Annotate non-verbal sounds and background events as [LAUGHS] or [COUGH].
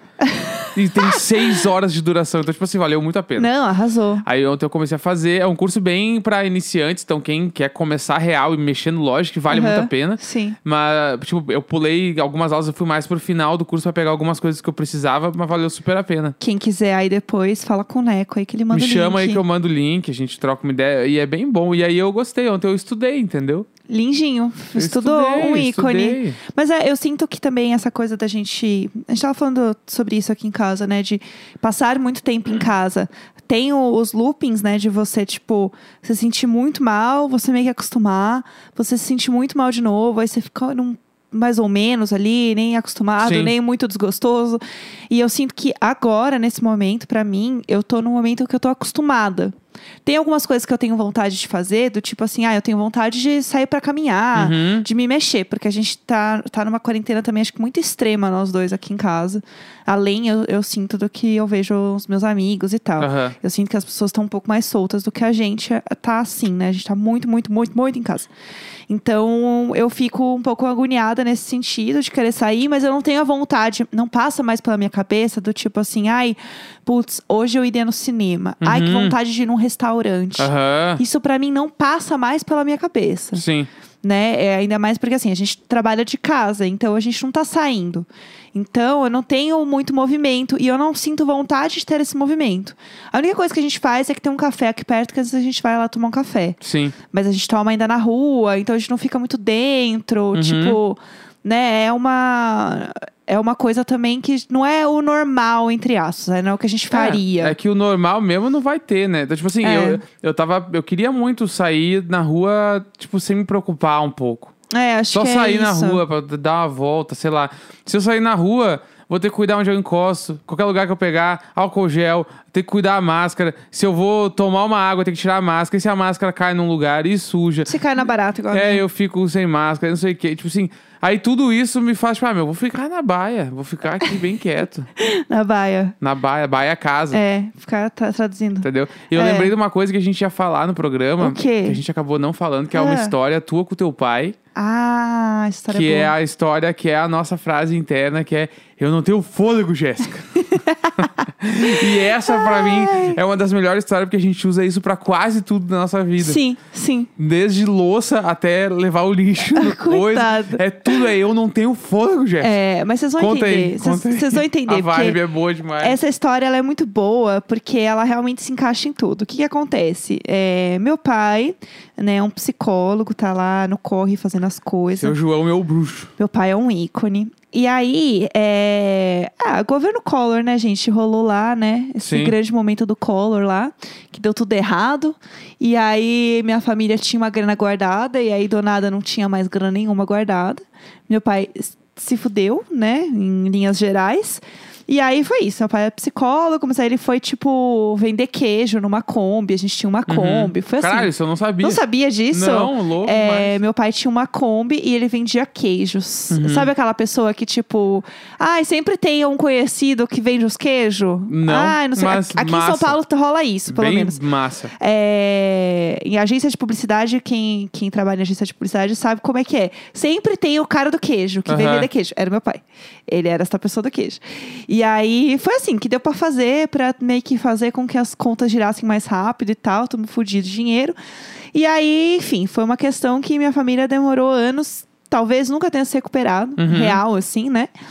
e tem [LAUGHS] seis horas de duração. Então, tipo assim, valeu muito a pena. Não, arrasou. Aí ontem eu comecei a fazer. É um curso bem pra iniciantes. Então, quem quer começar real e mexendo lógico, vale Aham, muito a pena. Sim. Mas, tipo, eu pulei algumas aulas, eu fui mais pro final do curso pra pegar algumas coisas que eu precisava, mas valeu super a pena. Quem quiser aí depois, fala com o Neco aí que ele manda Me o chama aí link. que eu mando o link, a gente troca uma ideia. E é bem bom. E aí eu gostei, ontem eu estudei, entendeu? Lindinho. Eu Estudou estudei, um ícone. estudei. Mas é, eu sinto que também essa coisa da gente. A gente tava falando sobre isso aqui em casa, né? De passar muito tempo em casa. Tem o- os loopings, né? De você, tipo, se sentir muito mal, você meio que acostumar, você se sentir muito mal de novo, aí você fica num mais ou menos ali, nem acostumado, Sim. nem muito desgostoso. E eu sinto que agora, nesse momento, pra mim, eu tô num momento que eu tô acostumada. Tem algumas coisas que eu tenho vontade de fazer, do tipo assim, ah, eu tenho vontade de sair pra caminhar, Uhum. de me mexer, porque a gente tá, tá numa quarentena também, acho que muito extrema nós dois aqui em casa. Além, eu, eu sinto do que eu vejo os meus amigos e tal. Aham. Eu sinto que as pessoas estão um pouco mais soltas do que a gente eh, tá assim, né? A gente tá muito, muito, muito, muito em casa. Então, eu fico um pouco agoniada nesse sentido de querer sair, mas eu não tenho a vontade, não passa mais pela minha cabeça do tipo assim, ai, putz, hoje eu iria no cinema. Ai, que Uhum. vontade de ir num restaurante. Aham. Isso pra mim não passa mais pela minha cabeça Sim. né? É, ainda mais porque assim, a gente trabalha de casa, então a gente não tá saindo. Então eu não tenho muito movimento e eu não sinto vontade de ter esse movimento. A única coisa que a gente faz é que tem um café aqui perto, que às vezes a gente vai lá tomar um café. Sim. Mas a gente toma ainda na rua, então a gente não fica muito dentro, Uhum. tipo, né? É uma é uma coisa também que não é o normal entre aspas, né? não é o que a gente faria. É, é que o normal mesmo não vai ter, né? Então, tipo assim, É. eu, eu tava. Eu queria muito sair na rua, tipo, sem me preocupar um pouco. É, acho Só que é sair na isso. rua pra dar uma volta, sei lá. Se eu sair na rua, vou ter que cuidar onde eu encosto, qualquer lugar que eu pegar, álcool gel, ter que cuidar a máscara. Se eu vou tomar uma água, ter que tirar a máscara. E se a máscara cai num lugar e suja. Você cai na barata igual a É, mim. eu fico sem máscara, não sei o quê. Tipo assim, aí tudo isso me faz, tipo, ah, meu, vou ficar na baia, vou ficar aqui bem quieto. [LAUGHS] na baia. Na baia, baia é casa. É, ficar tra- traduzindo. Entendeu? E eu É. lembrei de uma coisa que a gente ia falar no programa, O quê? que a gente acabou não falando, que é uma Ah. história tua com teu pai, Ah, a história que boa. é a história que é a nossa frase interna, que é eu não tenho fôlego, Jéssica. [LAUGHS] e essa pra mim é uma das melhores histórias porque a gente usa isso pra quase tudo da nossa vida. Sim, sim. Desde louça até levar o lixo, coisa. [LAUGHS] Coitado. É tudo é eu não tenho fôlego, Jéssica. É, mas vocês vão Conta entender. aí, conta aí. Vocês vocês vão entender. A vibe porque é boa demais. essa história ela é muito boa porque ela realmente se encaixa em tudo. O que, que acontece? É, meu pai, né, é um psicólogo, tá lá no corre fazendo as coisas. Seu João é o bruxo. Meu pai é um ícone. E aí, é... ah, governo Collor, né, gente? Rolou lá, né? Esse Sim. grande momento do Collor lá, que deu tudo errado. E aí, minha família tinha uma grana guardada, e aí, do nada, não tinha mais grana nenhuma guardada. Meu pai s- se fudeu, né, em linhas gerais. E aí foi isso, meu pai é psicólogo, mas aí ele foi, tipo, vender queijo numa Kombi. A gente tinha uma Kombi, foi assim. Uhum. Caralho, isso eu não sabia. não sabia disso? Não, louco, É, mas- Uhum. meu pai tinha uma Kombi e ele vendia queijos. Sabe aquela pessoa que, tipo, ai, sempre tem um conhecido que vende os queijos? Não, ai, não sei. mas Aqui em São massa. Paulo rola isso, pelo Bem menos. massa. É, em agência de publicidade, quem, quem trabalha em agência de publicidade sabe como é que é. Sempre tem o cara do queijo, que Aham. vendia queijo. Era meu pai. Ele era essa pessoa do queijo. E aí foi assim, que deu pra fazer, pra meio que fazer com que as contas girassem mais rápido e tal. Tamo fudido de dinheiro. E aí, enfim, foi uma questão que minha família demorou anos. Talvez nunca tenha se recuperado, Uhum. real, assim, né?